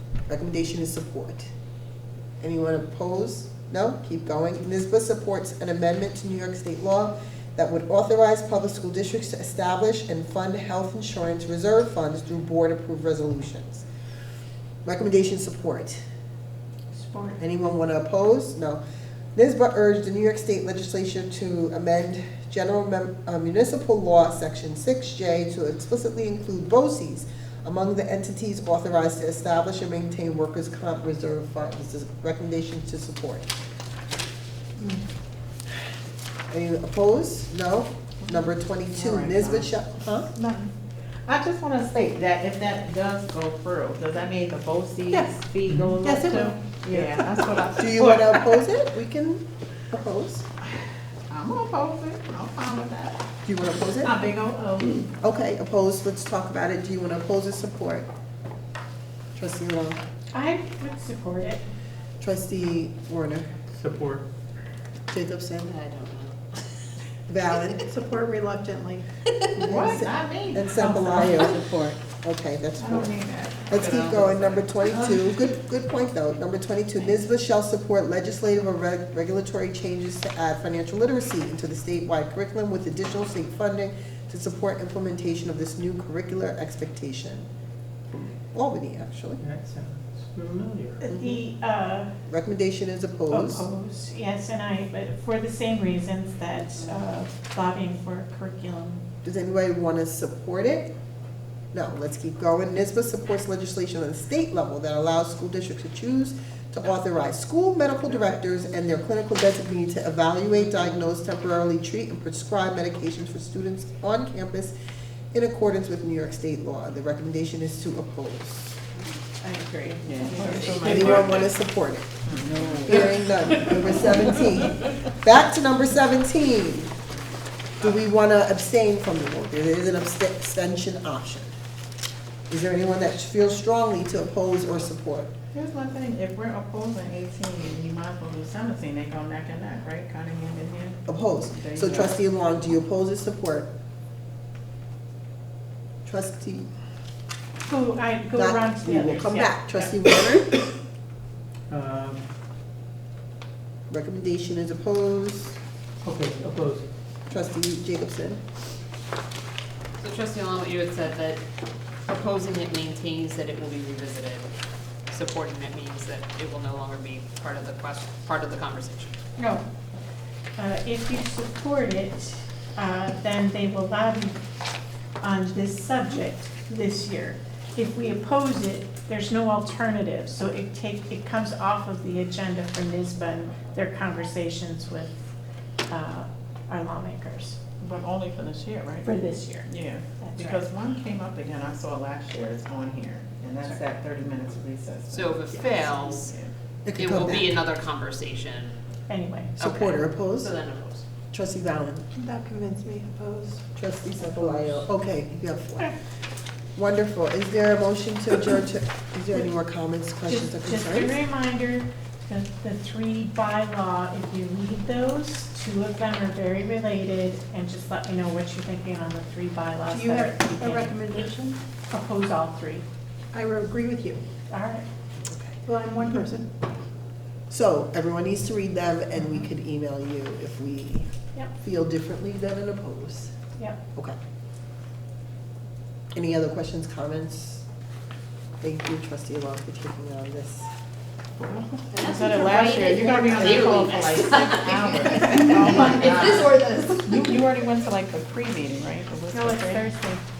Recommendation is support. Anyone oppose? No? Keep going. NISBA supports an amendment to New York State law that would authorize public school districts to establish and fund health insurance reserve funds through board-approved resolutions. Recommendation support. Support. Anyone want to oppose? No. NISBA urged the New York State legislature to amend General Mem- uh, Municipal Law, Section 6J, to explicitly include BOCES among the entities authorized to establish and maintain workers' comp reserve funds. This is recommendation to support. Any opposed? No. Number 22, All right, NISBA fine. shall, huh? Nothing. I just want to state that if that does go through, does that mean the BOCES Yes. fee goes up? Yes, it too? will. Yeah, that's what I. Do you want to oppose it? We can oppose. I'm gonna oppose it, I'm fine with that. Do you want to oppose it? I'm big on O's. Okay, opposed, let's talk about it. Do you want to oppose or support? Trustee Long, I would support it. trustee Warner, Support. Jacobson, I don't know. Valen, Support reluctantly. What, not me. and Sambalayo support. Okay, that's I four. don't mean that. Let's keep going, number twenty-two, good, good point though, number twenty-two, NISBA shall support legislative or reg- regulatory changes to add financial literacy into the statewide curriculum with additional state funding to support implementation of this new curricular expectation. From Albany, actually. That sounds familiar. The, uh, Recommendation is opposed. opposed, yes, and I, but for the same reasons that uh, lobbying for curriculum. Does anybody want to support it? No, let's keep going. NISBA supports legislation on the state level that allows school districts to choose to authorize school medical directors and their clinical designee to evaluate, diagnose, temporarily treat, and prescribe medications for students on campus in accordance with New York state law. The recommendation is to oppose. I agree. Anyone want to support it? Hearing none. Number seventeen. Back to number seventeen. Do we want to abstain from the vote? There is an abst- abstention option. Is there anyone that feels strongly to oppose or support? Here's one thing, if we're opposing eighteen, you might as well do seventeen, they go neck and neck, right, kind of hand in hand. Oppose. So trustee Long, do you oppose or support? Trustee, Go, I, go around not, to we the will others, come yeah, back. yeah. Trustee Warner, Um, recommendation is opposed. Okay, opposed. Trustee Jacobson, So trustee Allen, what you had said, that proposing it maintains that it will be revisited. Supporting it means that it will no longer be part of the question, part of the conversation. No. Uh, If you support it, uh, then they will lobby on this subject this year. If we oppose it, there's no alternative, so it take, it comes off of the agenda for NISBA and their conversations with uh, our lawmakers But only for this year, right? for this year. Yeah, That's because one came up again, I saw last year, it's on here, and that's that thirty minutes recess. So if it fails, it it can will come be back. another conversation. Anyway, Support or So oppose? then opposed. Trustee Valen. That convinced me, opposed. Trustee Sefalayo, okay, you have four. Wonderful, is there a motion to adjourn to, is there any more comments, questions, just, or just a concerns? reminder, the, the three bylaw, if you read those, two of them are very related, and just let me know what you're thinking on the three bylaws. Do you that have you a can recommendation? Oppose all three. I would agree with you. All right. Well, I'm one person. So, everyone needs to read them, and we could email you if we Yep. feel differently than an oppose. Yep. Okay. Any other questions, comments? Thank you, trustee Long, for taking on this. Instead of last year, you're gonna be on the call for like six hours. Oh my God. or this. You, you already went to like the pre-meeting, right? The whisper No, it's pre- Thursday.